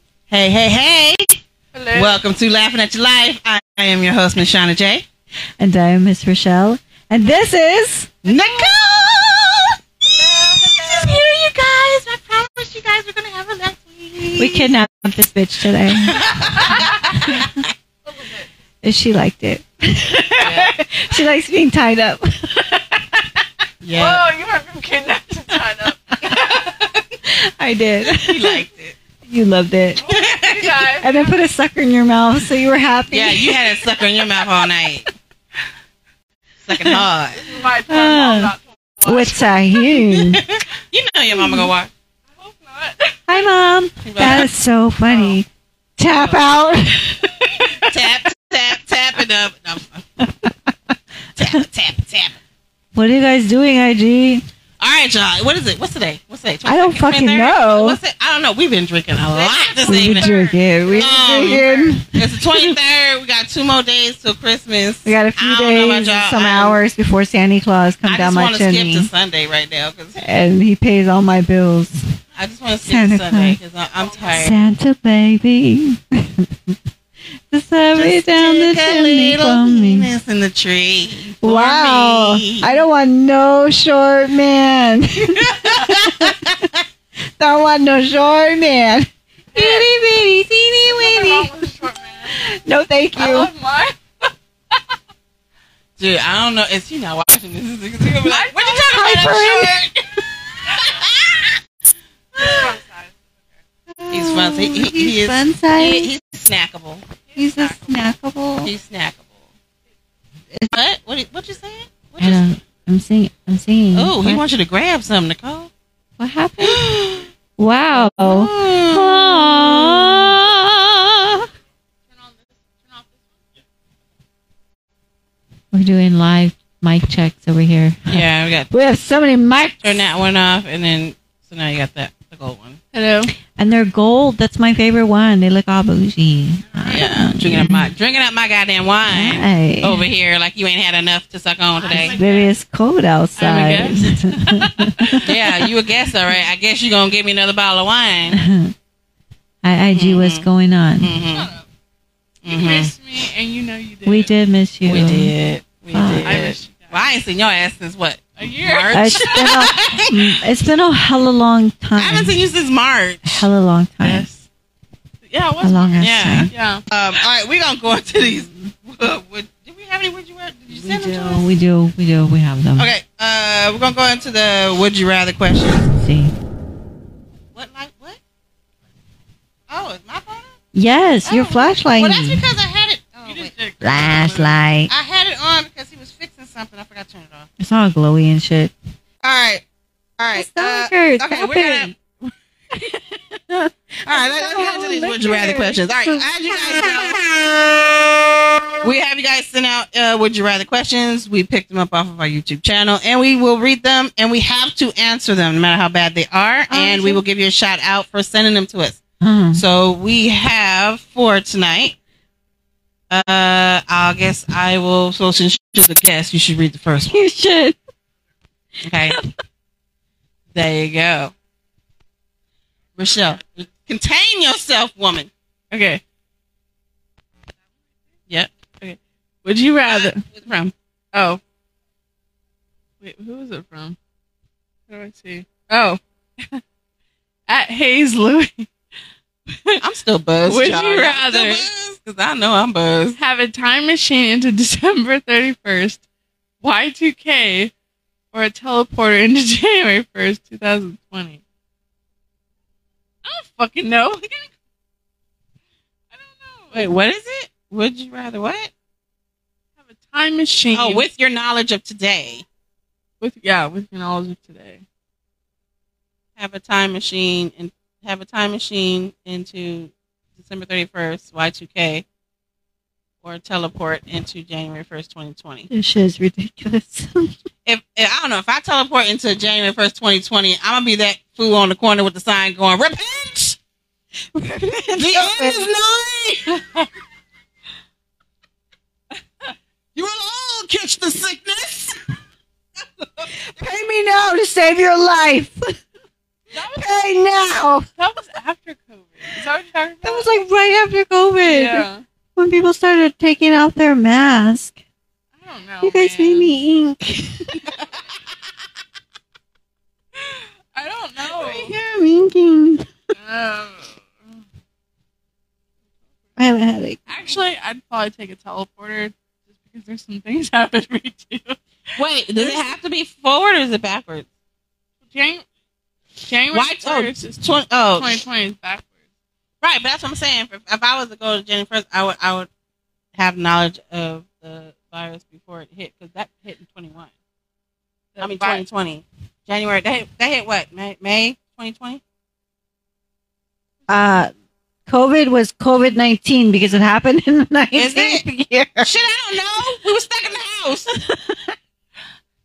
Hey, hey, hey. Hello. Welcome to Laughing at Your Life. I, I am your host, Miss Shauna J. And I am Miss Rochelle. And this is Nicole! Hello, Just hear you guys. I promise you guys we're going to have a next week. We kidnapped this bitch today. and she liked it. she likes being tied up. Yeah, Whoa, Oh, you went from kidnapped to tied up. I did. he liked it. You loved it. You guys. And then put a sucker in your mouth so you were happy. Yeah, you had a sucker in your mouth all night. Sucking hard. My turn. I'm not to watch. What's I hear? You know your mama gonna watch. I hope not. Hi, Mom. Oh. That is so funny. Tap out. tap, tap, tap it up. No, I'm- tap, tap, tap. what are you guys doing, IG? All right, y'all. What is it? What's today? What's today? I don't 22nd? fucking 23rd? know. What's it? I don't know. We've been drinking a lot this We were evening. drinking. Oh, We Um, were drinking. It's the twenty third. We got two more days till Christmas. We got a few I don't know about days, y'all. some I- hours before Santa Claus comes I down just my want to skip chimney, to Sunday right now because and he pays all my bills. I just want to skip Santa to Sunday Claus. because I'm tired. Santa baby, just hurry Just down the stick a chimney little for me. penis in the tree. for Wow, me. I don't want no short man. don't want no short man. Itty bitty, teeny Nothing weeny. wrong with a short man. No, thank I you. love mine. Dude, I don't know. Is he not watching this? He's gonna be like, what you talking about? I'm Hyper. short. It's fun size. Oh, He's fun. He, he, he he's is. fun He, size. he's snackable. He's a snackable. He's snackable. What? What? you- What you saying? What I you, don't. I'm singing. I'm singing. oh, he What- wants you to grab something, Nicole. What happened? wow. Aw. Turn on this. Turn off this We're doing live mic checks over here. yeah, we got We have so many mics. turn that one off, and then so now you got that the gold one. Hello. And they're gold. That's my favorite one. They look all bougie. Yeah, I'm drinking Oh, up my drinking up my goddamn wine Hey. over here like you ain't had enough to suck on It's today. very it's cold outside. yeah, you a guest, all right? I guess you gonna give me another bottle of wine. Hi, IG. Mm-hmm. What's going on? hmm one. You missed me, and you know you did. We did miss you. Mm-hmm. We did, we Oh. did. I missed you Well, guys. I ain't seen your ass since what A year. March. It's been a, it's been a hella long I time. haven't seen you since March. hella long time. Yes. Yeah, it A was. long ass Yeah. time. Yeah. Um, all right, we're gonna go into these. Would, would, did we have any? Would you rather? Did you We send them to us? do. We do. We do. We have them. Okay, uh, we're gonna go into the would you rather questions. Let's see. What like what? Oh, it's my phone. Yes, your Oh, flashlight. Well, that's because I had it. Oh, You wait. just did. flashlight. I had it on because he was fixing something. I forgot to turn it off. It's all glowy and shit. All right, all My right. stomach uh, hurts. okay, Stop we're gonna. it. All right, let's get into these would you rather questions. All right, as you guys know, we have you guys send out uh, would you rather questions. We picked them up off of our YouTube channel, and we will read them, and we have to answer them, no matter how bad they are, and we will give you a shout out for sending them to us. Huh. So we have for tonight. Uh, I guess I will. So since you're the guest, you should read the first one. You should. Okay. there you go. Rochelle, contain yourself, woman. Okay. Yep. Would you Uh, where's it from? Oh. Wait, who is it from? How do I see? Oh. At Hayes Louis. I'm still buzzed. Would y'all. you I'm still rather- buzzed? Cause I know I'm buzzed. Have a time machine into December 31st, Y2K, or a teleporter into January 1st, 2020. I don't fucking know. I don't know. Wait, what is it? Would you rather what? Have a time machine. Oh, with your knowledge of today, with yeah, with your knowledge of today. have a time machine and have a time machine into December 31st, Y2K, or teleport into January 1st, 2020. This shit is ridiculous. if, if I don't know if I teleport into January first, twenty twenty, I'm gonna be that fool on the corner with the sign going repent. the end is nigh. you will all catch the sickness. Pay me now to save your life. That was, Hey, now. that was after COVID. Is that what you're talking about? That was like right after COVID Yeah. when people started taking off their mask. I don't know. Oh, you guys man. made me ink. I don't Right know. here, I'm inking. Um, I have a headache. actually, I'd probably take a teleporter just because there's some things happening to me too. Wait, does it have to be forward or is it backwards? Jan- January Why? Oh, 1st, it's 20, oh, 2020 is backwards. right. But that's what I'm saying. If, if I was to go to January first, I would I would have knowledge of the virus before it hit because that hit in 21. I mean The vi- 2020, January. That hit, that hit what? May, May 2020. Uh, COVID was COVID 19 because it happened in the Is 19th year. Shit, I don't know. We were stuck in the house. That's